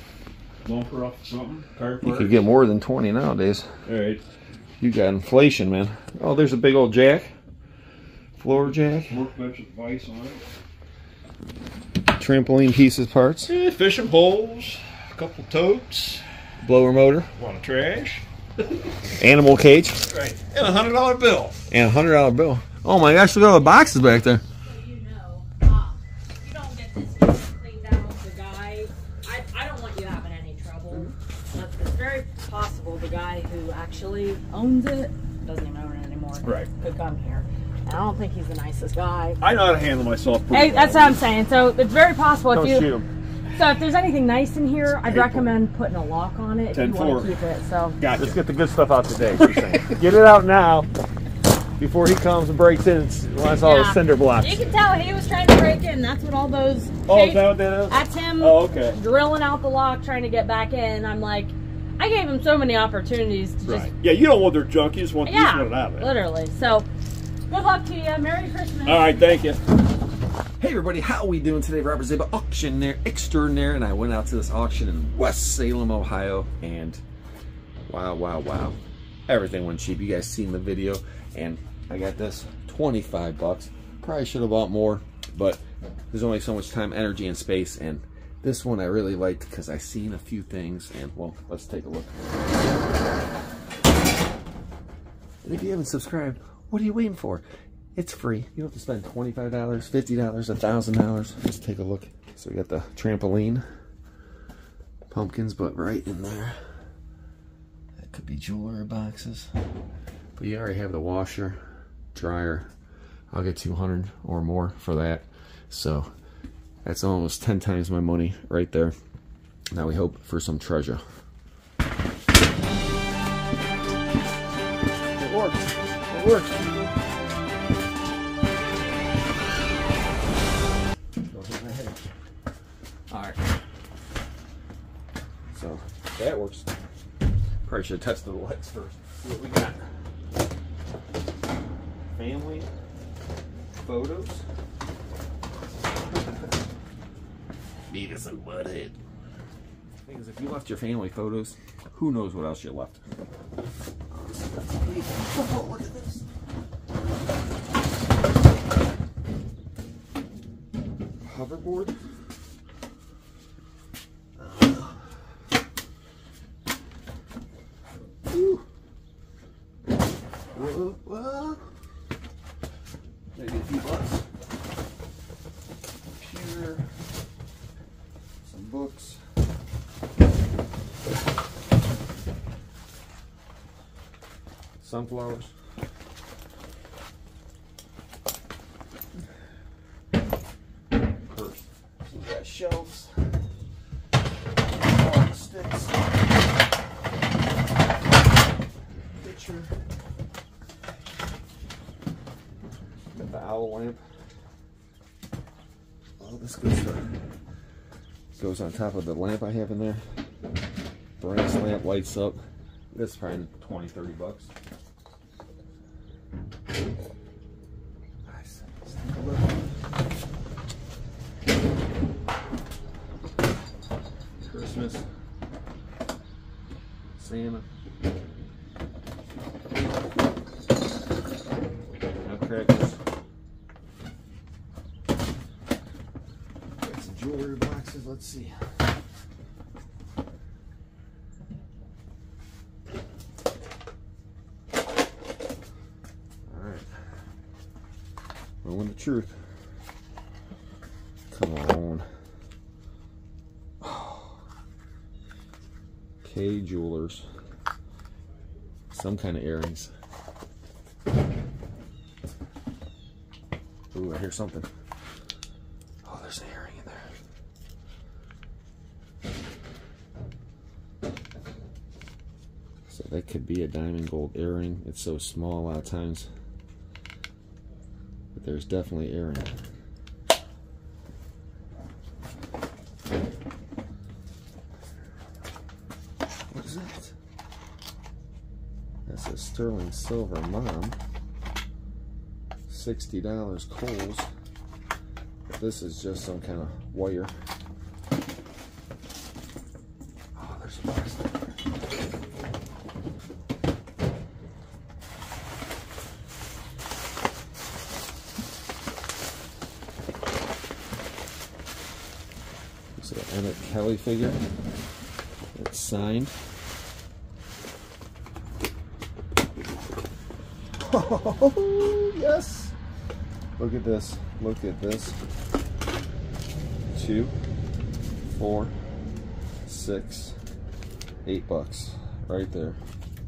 Bumper off something, car You could get more than 20 nowadays. All right, You got inflation, man. Oh, there's a big old jack. Floor jack. workbench with vice on it. Trampoline pieces parts. Eh, fishing poles, a couple totes, Blower motor. a lot of trash, Animal cage. right, and a hundred dollar bill. And a hundred dollar bill. Oh my gosh, look at all the boxes back there. You know, you don't get this cleaned out, the guy, I, I don't want you having any trouble. But it's very possible the guy who actually owns it doesn't even own it anymore. Right. Could come here. And I don't think he's the nicest guy. I know how to handle myself. pretty Hey, that's what. I'm saying. So it's very possible Don't if you. shoot him. So if there's anything nice in here, I'd recommend putting a lock on it if you want 10-4. to keep it. So Gotcha. Let's get the good stuff out today. saying. get it out now before he comes and breaks in and wants all the cinder blocks. you can tell he was trying to break in. That's what all those. Oh, is shapes- that what that is? That's him Oh, okay. drilling out the lock, trying to get back in. I'm like, I gave him so many opportunities to Right. just, Yeah, you don't want their junk. You just want, you just yeah, want it out of it. literally. So, good luck to you. Merry Christmas. All right, thank you. Hey everybody, how we doing today? Robert Zjaba, auctioneer extraordinaire, and I went out to this auction in West Salem, Ohio, and wow, wow, wow, everything went cheap. You guys seen the video, and I got this 25 bucks. Probably should have bought more, but there's only so much time, energy, and space, and this one I really liked because I seen a few things, and well, let's take a look. And if you haven't subscribed, what are you waiting for? It's free. You don't have to spend $25, $50, $1,000. Let's take a look. So we got the trampoline. Pumpkins, but right in there. That could be jewelry boxes. But you already have the washer, dryer. I'll get 200 or more for that. So that's almost 10 times my money right there. Now we hope for some treasure. It works. It works. Don't hit my head. Alright. So that works. Probably should have tested the lights first. See what we got. Family photos. Beavis and Butthead. Thing is, if you left your family photos, who knows what else you left. Oh, whoa. Maybe a few bucks. Some books. Sunflowers. Purse. So we got shelves. Walking sticks. Picture. Got the owl lamp. Oh, this goes to, goes on top of the lamp I have in there. Brass lamp lights up. That's probably 20, 30 bucks. Christmas. Santa. Nutcrackers. Got some jewelry boxes. Let's see. Alright. Knowing the truth. Come on. Kay Jewelers. Some kind of earrings. Ooh, I hear something. Oh, there's an earring in there. So that could be a diamond gold earring. It's so small a lot of times. But there's definitely earring. What is that? That's a sterling silver mom. $60 Kohl's. This is just some kind of wire. Oh, there's a box there. It's Kelly figure. It's signed. Oh, yes. Look at this. Look at this. Two, four, six, eight bucks. Right there.